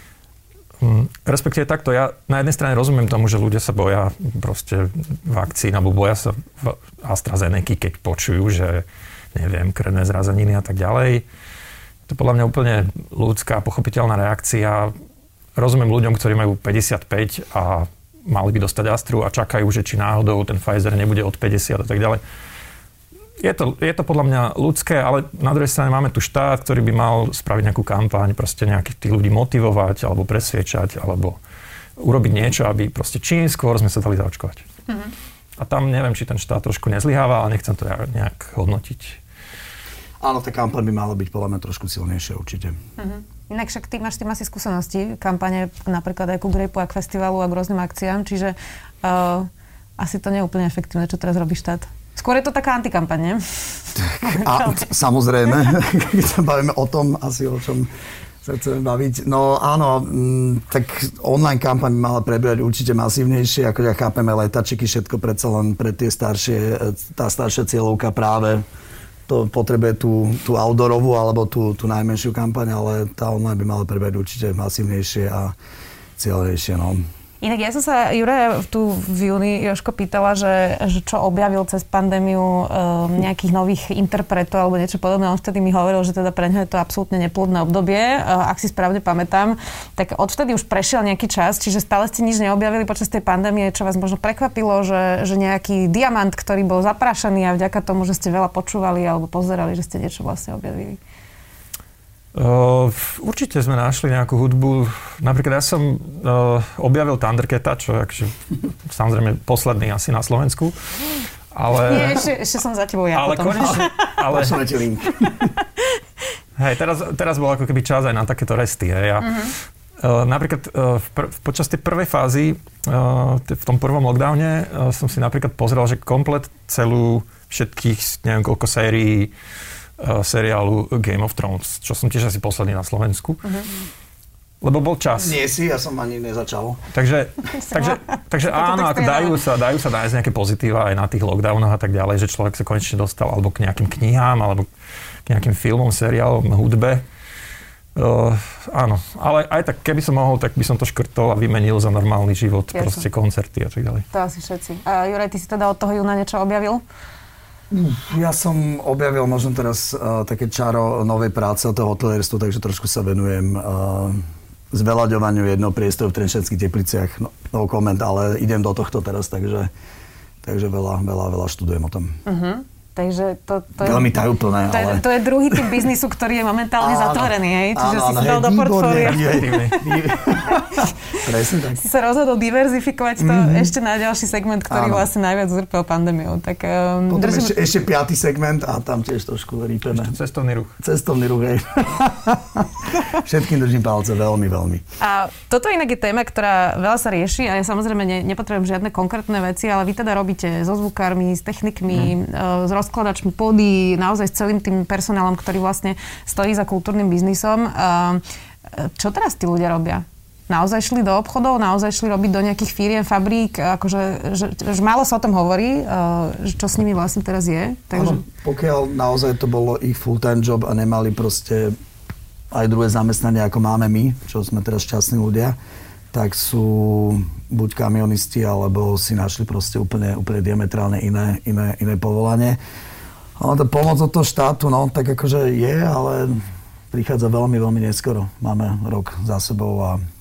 respektíve takto, ja na jednej strane rozumiem tomu, že ľudia sa boja proste vakcín, alebo boja sa v AstraZeneca, keď počujú, že neviem, krvné zrazeniny a tak ďalej. To je podľa mňa úplne ľudská, pochopiteľná reakcia. Rozumiem ľuďom, ktorí majú 55 a mali by dostať Astru a čakajú, že či náhodou ten Pfizer nebude od 50 a tak ďalej je to, je to podľa mňa ľudské, ale na druhej strane máme tu štát, ktorý by mal spraviť nejakú kampaň, proste nejakých tých ľudí motivovať, alebo presviečať, alebo urobiť niečo, aby proste čím skôr sme sa dali zaočkovať. Mm-hmm. A tam neviem, či ten štát trošku nezlyháva, ale nechcem to nejak hodnotiť. Áno, tá kampaň by mala byť podľa mňa trošku silnejšia určite. Mm-hmm. Inak však ty máš tým asi skúsenosti, kampane napríklad aj ku Grape, a k festivalu a k rôznym akciám, čiže uh, asi to nie je úplne efektívne, čo teraz robí štát. Skôr je to taká antikampaň, nie? A, samozrejme, keď sa bavíme o tom, asi o čom sa chceme baviť. No áno, m, mm, tak online kampaň mala prebrať určite masívnejšie, ako ja chápeme letačiky, všetko predsa len pre tie staršie, tá staršia cieľovka práve to potrebuje tú, tú outdoorovú alebo tú, tú najmenšiu kampaň, ale tá online by mala prebrať určite masívnejšie a cieľnejšie. No. Inak ja som sa Jure tu v júni Joško pýtala, že, že čo objavil cez pandémiu um, nejakých nových interpretov alebo niečo podobné. On vtedy mi hovoril, že teda pre ňa je to absolútne neplodné obdobie. Uh, ak si správne pamätám, tak odvtedy už prešiel nejaký čas, čiže stále ste nič neobjavili počas tej pandémie, čo vás možno prekvapilo, že, že nejaký diamant, ktorý bol zaprášaný a vďaka tomu, že ste veľa počúvali alebo pozerali, že ste niečo vlastne objavili. Uh, určite sme našli nejakú hudbu. Napríklad ja som uh, objavil Thundercata, čo je akože, samozrejme posledný asi na Slovensku. Ale... Nie, ešte, ešte som za tebou ja ale potom. Konečne, ale... Hej, teraz, teraz bol ako keby čas aj na takéto resty. Hej. Ja, uh-huh. uh, napríklad uh, v pr- počas tej prvej fázy, uh, t- v tom prvom lockdowne, uh, som si napríklad pozrel, že komplet celú všetkých, neviem koľko sérií, uh, seriálu Game of Thrones, čo som tiež asi posledný na Slovensku. Uh-huh. Lebo bol čas. Nie si, ja som ani nezačal. Takže, takže, takže áno, ako dajú sa, dajú sa nájsť nejaké pozitíva aj na tých lockdownoch a tak ďalej, že človek sa konečne dostal alebo k nejakým knihám, alebo k nejakým filmom, seriálom, hudbe. Uh, áno, ale aj tak, keby som mohol, tak by som to škrtol a vymenil za normálny život, Jasne. proste koncerty a tak ďalej. To asi všetci. A Juraj, ty si teda od toho júna niečo objavil? Ja som objavil možno teraz uh, také čaro novej práce od toho hotelierstvu, takže trošku sa venujem uh, zveľaďovaniu jedného priestoru v Trenčanských tepliciach. No, no koment, ale idem do tohto teraz, takže, takže veľa, veľa, veľa študujem o tom. Uh-huh. Takže to, to je, Veľmi tajúplné, to, je, ale... to je druhý typ biznisu, ktorý je momentálne Áno. zatvorený, hej? Čiže Áno, si áno, si dal do portfólia. Presne tak. Si sa rozhodol diverzifikovať to mm-hmm. ešte na ďalší segment, ktorý Áno. vlastne najviac zrpel pandémiou. Tak um, Potom držím... ešte, ešte piatý segment a tam tiež trošku rýpeme. Cestovný ruch. Cestovný ruch, hej. Všetkým držím palce veľmi, veľmi. A toto inak je téma, ktorá veľa sa rieši a ja samozrejme ne, nepotrebujem žiadne konkrétne veci, ale vy teda robíte so zvukármi, s technikmi, mm. s rozkladačmi pôdy, naozaj s celým tým personálom, ktorý vlastne stojí za kultúrnym biznisom. A, čo teraz tí ľudia robia? Naozaj šli do obchodov, naozaj šli robiť do nejakých firiem, fabrík, akože, že, že málo sa o tom hovorí, že čo s nimi vlastne teraz je. Takže... Áno, pokiaľ naozaj to bolo ich full-time job a nemali proste aj druhé zamestnanie, ako máme my, čo sme teraz šťastní ľudia, tak sú buď kamionisti, alebo si našli proste úplne, úplne diametrálne iné, iné, iné povolanie. Ale tá pomoc od toho štátu, no, tak akože je, ale prichádza veľmi, veľmi neskoro. Máme rok za sebou a